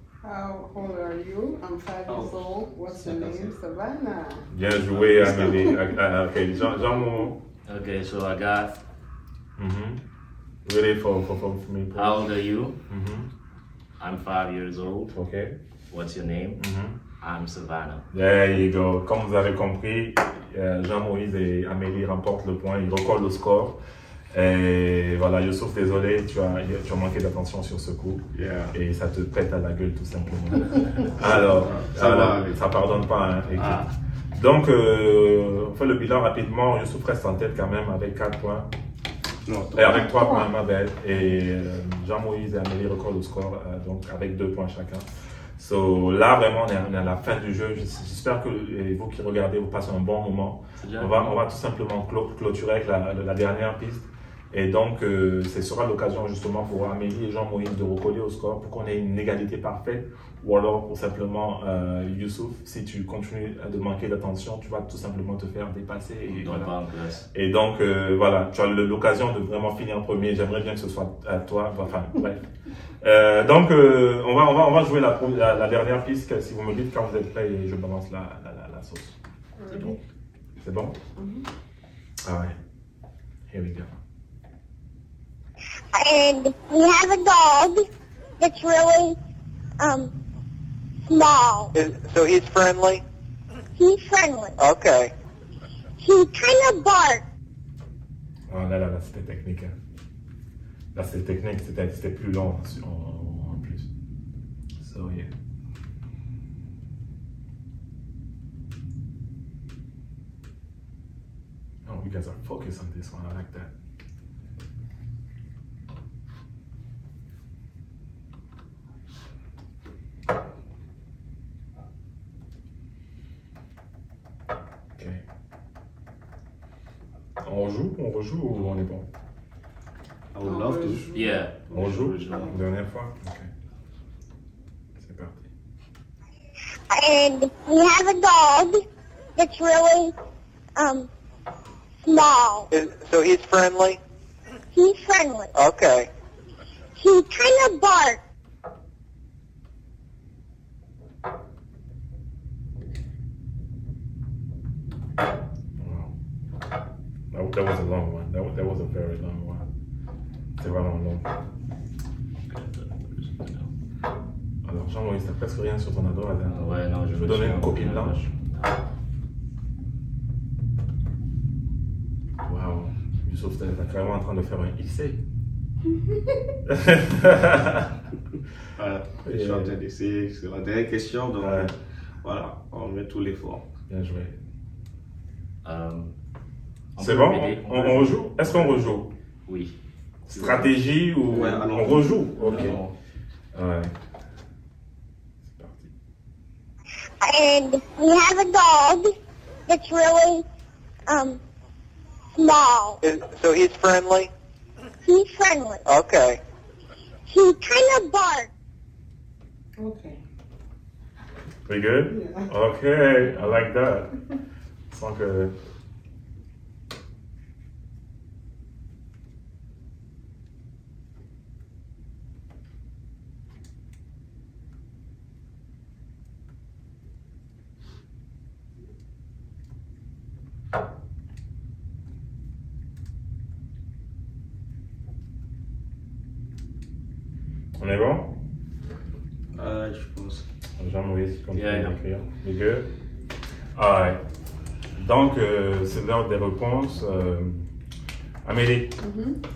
How old are you? I'm five years Oh. old. What's your name? Savannah. Bien joué, Amélie. Okay, Jean Jean Okay, so I got, Mm-hmm. Ready for for for for me? please? how old are you? Mhm. I'm five years old. Okay. What's your name? Mhm. I'm Savannah. There you go. Comme vous avez compris, euh, Jean-Moïse et Amélie remportent le point. Ils recollent le score. Et voilà, Youssouf, désolé, tu as, tu as manqué d'attention sur ce coup. Yeah. Et ça te pète à la gueule, tout simplement. Alors, Ça alors, va aller. ça pardonne pas. hein. Ah. Donc, euh, on fait le bilan rapidement. Youssouf reste en tête quand même avec 4 points. Et avec 3 points, ma belle. Et euh, Jean-Moïse et Amélie recollent le score, euh, donc avec 2 points chacun. So, là, vraiment, on est, à la fin du jeu. J'espère que vous qui regardez, vous passez un bon moment. On va, on va tout simplement clôturer avec la dernière piste. Et donc, euh, ce sera l'occasion justement pour Amélie et Jean-Moïse de recoller au score pour qu'on ait une égalité parfaite. Ou alors, pour simplement, euh, Youssouf, si tu continues de manquer d'attention, tu vas tout simplement te faire dépasser. Et, Donc, voilà. pas en. Et donc, euh, voilà, tu as l'occasion de vraiment finir premier. J'aimerais bien que ce soit à toi. Enfin, bref. Euh, donc, euh, on, va, on, va, on va jouer la, pro- la, la dernière piste. Si vous me dites quand vous êtes prêts, et je balance la, la, la, la sauce. C'est bon. C'est bon? Ah ouais. Here we go. And we have a dog that's really um small. Is, so he's friendly? He's friendly. Okay. He kind of barks. Ah là, là, là, c'était technique. hein. Là, c'était technique, c'était c'était plus long en, en- en plus. So, yeah. Oh, you guys are focused on this one. I like that. Ok. On rejoue, on rejoue ou on est bon? I would love to. Yeah. On joue Original. Dernière fois Ok. C'est parti. And we have a dog that's really um small. Is, so he's friendly? He's friendly. Okay. He kind of barks. That, that was a long one. That, was- that was a very long one. C'est vraiment long. Alors, Jean-Moïse, t'as presque rien sur ton ado, là. Ouais, non, je Je me donner une copie blanche. Waouh. Youssouf, t'es carrément en train de faire un XC. Voilà, je suis en train d'essayer. C'est la dernière question, donc Ouais. voilà, on met tout l'effort. Bien joué. On C'est bon? on, on peut- rejoue? Est-ce qu'on rejoue? Oui. Stratégie ou Ouais, on rejoue? Ok. Non. Ouais. C'est parti. And we have a dog that's really um small. Is, so he's friendly? He's friendly. Okay. He kind of barks. Okay. We good? Yeah. Okay, I like that. Sans que. On est bon? Euh, je pense. Jean-Maurice, continue Yeah, yeah. d'écrire. You good? Alright. Donc, euh, c'est l'heure des réponses. Euh, Amélie,